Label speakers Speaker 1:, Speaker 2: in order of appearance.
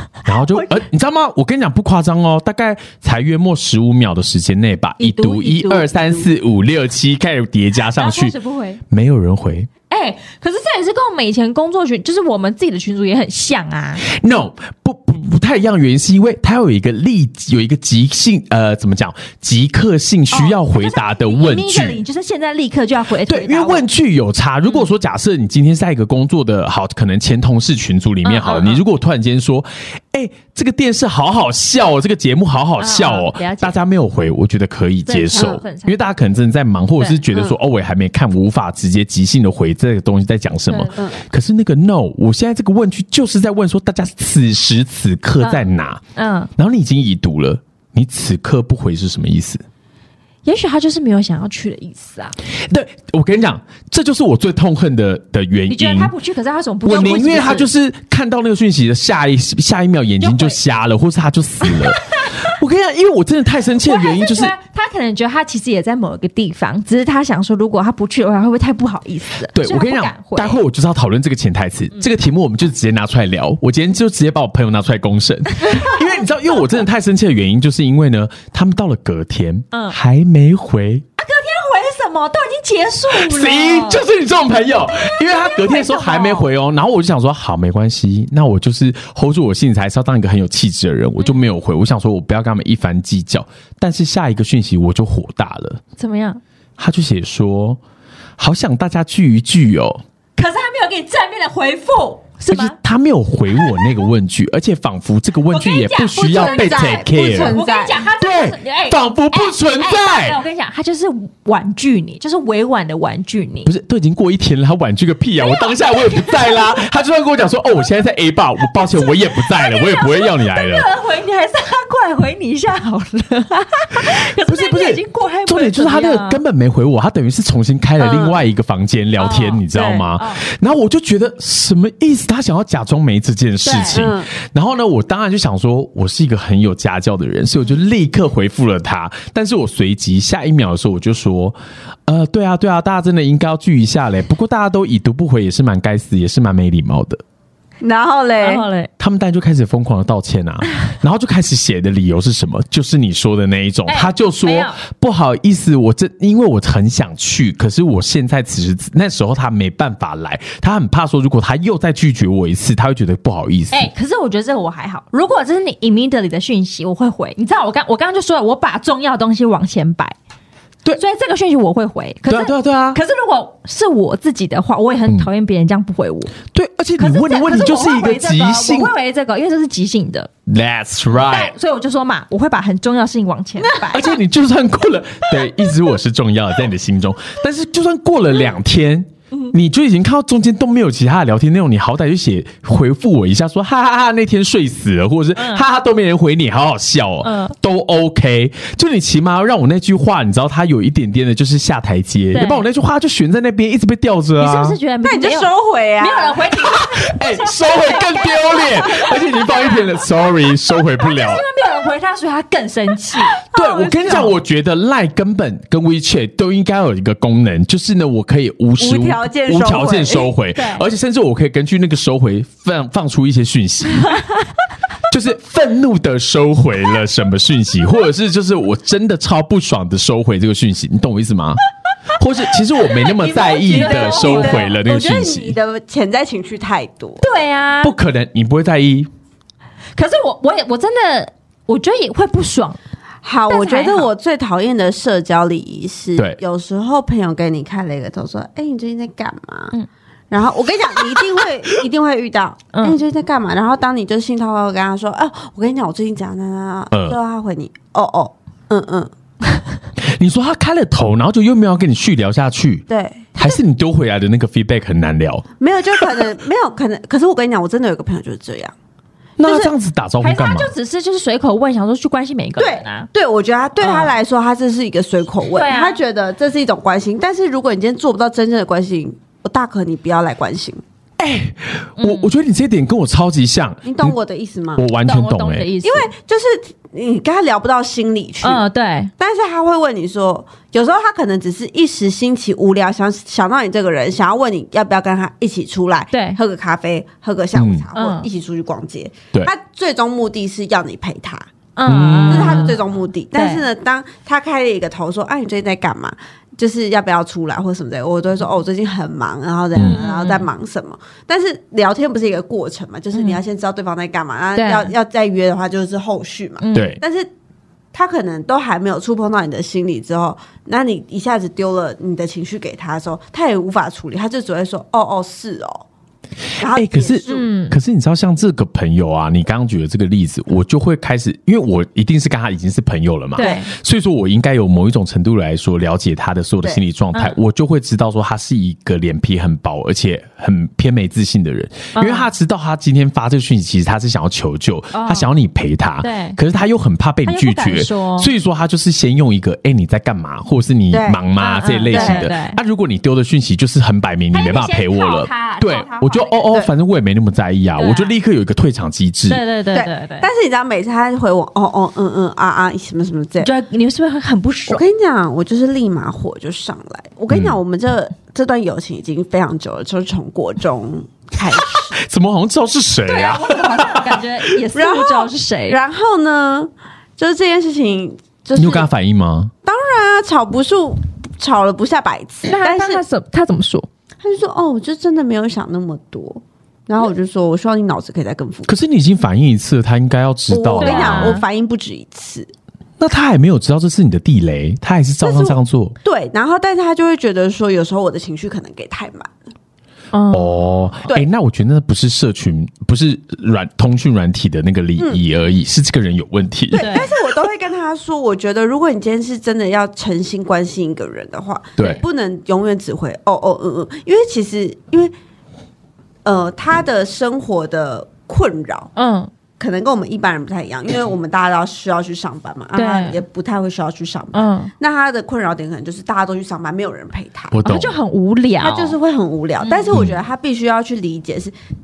Speaker 1: 然后就呃，你知道吗？我跟你讲不夸张哦，大概才约莫十五秒的时间内吧，
Speaker 2: 已
Speaker 1: 一
Speaker 2: 读
Speaker 1: 读哎
Speaker 2: 已
Speaker 1: 一
Speaker 2: 读
Speaker 1: 二三四五六七开始叠加上
Speaker 3: 然后开
Speaker 1: 去
Speaker 3: 始，不回。
Speaker 1: 没有人回。
Speaker 3: 哎、可是这也是跟我们以前工作群，就是我们自己的群组也很像啊。
Speaker 1: No，不不不太一样，原因是因为它有一个立有一个即兴呃，怎么讲即刻性需要回答的问
Speaker 3: 你
Speaker 1: 句。
Speaker 3: 你哦就是现在立刻就要回
Speaker 1: 对，因为问句有
Speaker 3: 嗯
Speaker 1: 差。如果说假设你今天在一个工作的好，可能前同事群组里面好了，
Speaker 3: 嗯嗯嗯
Speaker 1: 你如果突然间说，哎、这个电视好好笑哦，这个节目好好笑哦，
Speaker 3: 嗯嗯了解
Speaker 1: 大家没有回，我觉得可以接受
Speaker 3: 正常正，常
Speaker 1: 因为大家可能真的在忙，或者是觉得
Speaker 3: 嗯
Speaker 1: 说，哦，我也还没看，无法直接即兴的回这个东西在讲什么。
Speaker 3: 嗯
Speaker 1: 可是那个 no，我现在这个问句就是在问说，大家此时此刻在哪？
Speaker 3: 嗯，
Speaker 1: 然后你已经已读了，你此刻不回是什么意思？
Speaker 3: 也许他就是没有想要去的意思啊。
Speaker 1: 对，我跟你讲，这就是我最痛恨的的原因。
Speaker 3: 你觉得他不去，可是他为什么不去？
Speaker 1: 我宁愿他就是是看到那个讯息的下一下一秒眼睛就瞎了，或是他就死了。 我跟你讲，因为我真的太生气的原因就是
Speaker 3: 我还觉得他可能觉得他其实也在某一个地方，只是他想说，如果他不去的话，会不会太不好意思了？
Speaker 1: 对，
Speaker 3: 所以
Speaker 1: 我
Speaker 3: 他
Speaker 1: 跟你
Speaker 3: 不
Speaker 1: 讲
Speaker 3: 敢嗯回，
Speaker 1: 待会我就是要讨论这个潜台词，这个题目我们就直接拿出来聊。我今天就直接把我朋友拿出来公 审，因为你知道，因为我真的太生气的原因，就是因为呢，他们到了隔天，
Speaker 3: 嗯
Speaker 1: 还没回，
Speaker 3: 回什么都已经结束了，
Speaker 1: 行，就是你这种朋友，因为他隔天说还没回哦，然后我就想说好没关系，那我就是 hold 住我性子，还是要当一个很有气质的人，我就没有回。我想说我不要跟他们一番计较，但是下一个讯息我就火大了，
Speaker 3: 怎么样？
Speaker 1: 他就写说好想大家聚一聚哦，
Speaker 3: 可是他没有给你正面的回复，是
Speaker 1: 而
Speaker 3: 吗
Speaker 1: 且？他没有回我那个问句，而且仿佛这个问句也不需要被 take
Speaker 2: 不存
Speaker 1: care，
Speaker 3: 我跟你讲，他就是
Speaker 1: 对
Speaker 3: 哎，
Speaker 1: 仿佛不存
Speaker 3: 哎哎哎
Speaker 1: 在
Speaker 3: 我。跟你讲，他就是婉拒你，就是委婉的婉拒你
Speaker 1: 不。是，都已经过一天了，他婉拒个屁啊！我当下我也不在啦。他就算跟我讲说，哦，我现在在 A 吧，我抱歉，我也不在了，我也不会要你来了。
Speaker 3: 他回你，还是他过来回你一下好了。可
Speaker 1: 不是
Speaker 3: 那
Speaker 1: 不是
Speaker 3: 天已经过黑，
Speaker 1: 重点就是他那个根
Speaker 3: 本
Speaker 1: 本没回我，他等于是重新开了另外一个房间聊天，
Speaker 3: 嗯
Speaker 1: 你知道吗
Speaker 3: 对嗯？
Speaker 1: 然后我就觉得什么意思？他想要假装没这件事情
Speaker 2: 对嗯。
Speaker 1: 然后呢，我当然就想说，我是一个很有家教的人，所以我就立刻回复了他。但是我随即下一秒的时候，我就说，呃，对啊，对啊，大家真的应该要聚一下嘞。不过大家都已读不回，也是蛮该死，也是蛮没礼貌的。
Speaker 2: 然后嘞
Speaker 3: 然，后嘞，
Speaker 1: 他们当然就开始疯狂的道歉 啊，然后就开始写的理由是什么？就是你说的那一种，
Speaker 3: 哎
Speaker 1: 他就说
Speaker 3: 没有
Speaker 1: 不好意思，我这因为我很想去，可是我现在此时此那时候他没办法来，他很怕说如果他又再拒绝我一次，他会觉得不好意思。
Speaker 3: 哎、可是我觉得这个我还好。如果这是你 immediately 的讯息，我会回。你知道我刚我刚刚就说了，我把重要的东西往前摆。
Speaker 1: 对
Speaker 3: 所以这个讯息我会回。可
Speaker 1: 对
Speaker 3: 是
Speaker 1: 啊，对啊，对啊，
Speaker 3: 可是如果是我自己的话，我也很讨厌别人这样不回我。
Speaker 1: 对，而且
Speaker 3: 可是
Speaker 1: 你问的
Speaker 3: 这
Speaker 1: 问题
Speaker 3: 可
Speaker 1: 就是
Speaker 3: 我
Speaker 1: 嗯一哎
Speaker 3: 会
Speaker 1: 个
Speaker 3: 回这
Speaker 1: 即
Speaker 3: 啊
Speaker 1: 兴
Speaker 3: 我会回这个，因为这是即兴的。
Speaker 1: ，That's right
Speaker 3: 但。所以我就说嘛，我会把很重要的事情往前摆。
Speaker 1: 而且你就算过了， 对，一直我是重要的，在你的心中。但是就算过了两天，
Speaker 3: 嗯
Speaker 1: 你就已经看到中间都没有其他的聊天内容，你好歹就写回复我一下，说哈哈哈，那天睡死了，或者是哈哈都没人回你，好好笑哦
Speaker 3: 嗯，
Speaker 1: 都 OK。就你起码要让我那句话，你知道它有一点点的就是下台阶，
Speaker 3: 对
Speaker 1: 要不然我那句话就悬在那边，一直被吊着
Speaker 3: 你是
Speaker 1: 啊
Speaker 3: 不是。觉得
Speaker 2: 那你就
Speaker 3: 没有
Speaker 2: 收回啊
Speaker 3: 没。有人回你？
Speaker 1: 哎，收回更丢脸，而且你放一篇了，sorry，收回不了
Speaker 3: 因。为没有人回他，所以他更生 气。
Speaker 1: 对，我跟你讲，我觉得赖根本跟 WeChat 都应该有一个功能，就是呢，我可以无时
Speaker 2: 无条件收
Speaker 1: 无
Speaker 2: 回
Speaker 1: 条件收回
Speaker 3: 对，
Speaker 1: 而且甚至我可以根据那个收回放放出一些讯 息。就是愤怒的收回 了什么讯息，或者是就是我真的超不爽的收回这个讯息，你懂我意思吗？或是其实我没那么在意的收回了那
Speaker 2: 我
Speaker 1: 个
Speaker 2: 觉
Speaker 1: 讯
Speaker 2: 得你
Speaker 1: 息。
Speaker 2: 的潜在情绪太多，
Speaker 3: 对啊，
Speaker 1: 不可能，你不会在意。
Speaker 3: 可是我我也我真的我觉得也会不爽，
Speaker 2: 好，
Speaker 3: 但是
Speaker 2: 我觉
Speaker 3: 还
Speaker 2: 得
Speaker 3: 好
Speaker 2: 我最讨厌的社交礼仪是，
Speaker 1: 对
Speaker 2: 有时候朋友给你看了一个头，说：“哎、你最近在干嘛？”然后我跟你讲，你一定 会一定会遇到。哎、
Speaker 3: 嗯
Speaker 2: 你最近在干嘛？然后当你就兴头跟他说：“哦、我跟你讲，我最近怎样怎样怎样。
Speaker 1: 嗯
Speaker 2: 最后他回你：“哦哦，嗯嗯，
Speaker 1: 你说他开了头，然后就又没有跟你续聊下去，
Speaker 2: 对，
Speaker 1: 还是你丢回来的那个 feedback 很难聊？
Speaker 2: 没有，就 可能没有可能。可是我跟你讲，我真的有个朋友就是这样。
Speaker 1: 那他这样子打招呼
Speaker 3: 还是
Speaker 1: 干
Speaker 3: 他
Speaker 1: 嘛
Speaker 3: 就？只是就是随口问，想说去关心每一个
Speaker 2: 对
Speaker 3: 人啊。
Speaker 2: 对，我觉得他对他
Speaker 3: 嗯
Speaker 2: 来说，他这是一个随口问，
Speaker 3: 对啊
Speaker 2: 他觉得这是一种关心。但是如果你今天做不到真正的关心，我大可你不要来关心。
Speaker 3: 嗯
Speaker 1: 我我觉得你这一点跟我超级像，
Speaker 2: 你懂我的意思吗？
Speaker 1: 我完全
Speaker 3: 我嗯懂
Speaker 1: 哎、
Speaker 3: 你的意思，
Speaker 2: 因为就是你跟他聊不到心里去，
Speaker 3: 嗯对，
Speaker 2: 但是他会问你说，有时候他可能只是一时兴起无聊，想想到你这个人，想要问你要不要跟他一起出来，
Speaker 3: 对
Speaker 2: 喝个咖啡，喝个下午茶，
Speaker 3: 嗯
Speaker 2: 或一起出去逛街。
Speaker 1: 对
Speaker 2: 他最终目的是要你陪他，
Speaker 3: 嗯，
Speaker 2: 这是他的最终目的。但是呢，当他开了一个头说：“哎、你最近在干嘛？就是要不要出来或什么的？”我都会说：“哦，我最近很忙，然后怎样，
Speaker 3: 嗯
Speaker 2: 然后在忙什么。”但是聊天不是一个过程嘛，就是你要先知道对方在干嘛，
Speaker 3: 嗯对
Speaker 2: 然后要要再约的话就是后续嘛。
Speaker 3: 嗯
Speaker 1: 对，
Speaker 2: 但是他可能都还没有触碰到你的心理之后，那你一下子丢了你的情绪给他的时候，他也无法处理，他就只会说：“哦哦，是哦。”然后
Speaker 1: 哎可是
Speaker 2: 结束
Speaker 3: 嗯
Speaker 1: 可是你知道，像这个朋友啊，你刚刚举的这个例子，我就会开始，因为我一定是跟他已经是朋友了嘛，
Speaker 3: 对，
Speaker 1: 所以说我应该有某一种程度来说了解他的所有的心理状
Speaker 3: 嗯
Speaker 1: 态，我就会知道说他是一个脸皮很薄，而且很偏没自信的人，
Speaker 3: 嗯
Speaker 1: 因为他知道他今天发这个讯息，其实他是想要求救，他想要你陪他，
Speaker 3: 嗯对
Speaker 1: 可是他又很怕被你拒
Speaker 3: 他又
Speaker 1: 绝，
Speaker 3: 不敢说
Speaker 1: 所以说他就是先用一个，哎，你在干嘛，或者是你
Speaker 2: 对
Speaker 1: 忙吗
Speaker 3: 嗯嗯
Speaker 1: 这一类型
Speaker 3: 对
Speaker 1: 的
Speaker 3: 对，
Speaker 1: 那如果你丢的讯息就是很摆明你
Speaker 3: 他
Speaker 1: 没办法
Speaker 3: 有点
Speaker 1: 陪我
Speaker 3: 先套
Speaker 1: 了
Speaker 3: 他，
Speaker 1: 对
Speaker 3: 套他话
Speaker 1: 我就哦哦，
Speaker 2: 对
Speaker 1: 反正我也没那么在意啊，
Speaker 3: 对啊
Speaker 1: 我就立刻有一个退场机制，
Speaker 3: 对对对对对
Speaker 2: 但，是你知道，每次他回我哦哦嗯嗯啊啊什么什么这，
Speaker 3: 就你是不是很很不爽
Speaker 2: 我？跟你讲，我就是立马火就上来。我跟你讲，我们这这段友情已经非常久了，就是从国中开始。
Speaker 1: 怎么好像知道是谁
Speaker 3: 对啊，
Speaker 1: 啊？
Speaker 3: 我怎么好像感觉也似乎知道是 谁。
Speaker 2: 然后呢，就是这件事情，就是
Speaker 1: 你有跟他反应吗？
Speaker 2: 他吵不数，吵了不下百次，
Speaker 3: 那他
Speaker 2: 但
Speaker 3: 那他
Speaker 2: 是
Speaker 3: 怎他怎么说？
Speaker 2: 他就说：“哦，我就真的没有想那么多。”然后我就说：“我希望你脑子可以再更复杂。
Speaker 1: 可是你已经反应一次了，他应该要知”道
Speaker 2: 我
Speaker 1: 了
Speaker 2: 跟
Speaker 1: 啊、
Speaker 2: 你讲，
Speaker 3: 对啊
Speaker 2: 我反应不止一次。
Speaker 1: 那他还没有知道这是你的地雷，他还是照样这样做。
Speaker 2: 对，然后但是他就会觉得说，有时候我的情绪可能给太满。
Speaker 3: 嗯，
Speaker 1: 哦，
Speaker 2: 对
Speaker 1: 哎、那我觉得那不是社群，不是软通讯软体的那个礼仪
Speaker 3: 嗯
Speaker 1: 而已，是这个人有问题。
Speaker 2: 对，但是我都会跟他说，我觉得如果你今天是真的要诚心关心一个人的话，
Speaker 1: 对
Speaker 2: 你不能永远只会哦哦嗯嗯，因为其实因为呃他的生活的困扰。
Speaker 3: 嗯，
Speaker 2: 可能跟我们一般人不太一样，因为我们大家都需要去上班嘛，啊，
Speaker 3: 对
Speaker 2: 他也不太会需要去上班。
Speaker 3: 嗯
Speaker 2: 那他的困扰点可能就是大家都去上班，没有人陪他，
Speaker 1: 我
Speaker 3: 然
Speaker 1: 懂
Speaker 3: 啊后，就很无聊，
Speaker 2: 他就是会很无聊。但是我觉得他必须要去理解是，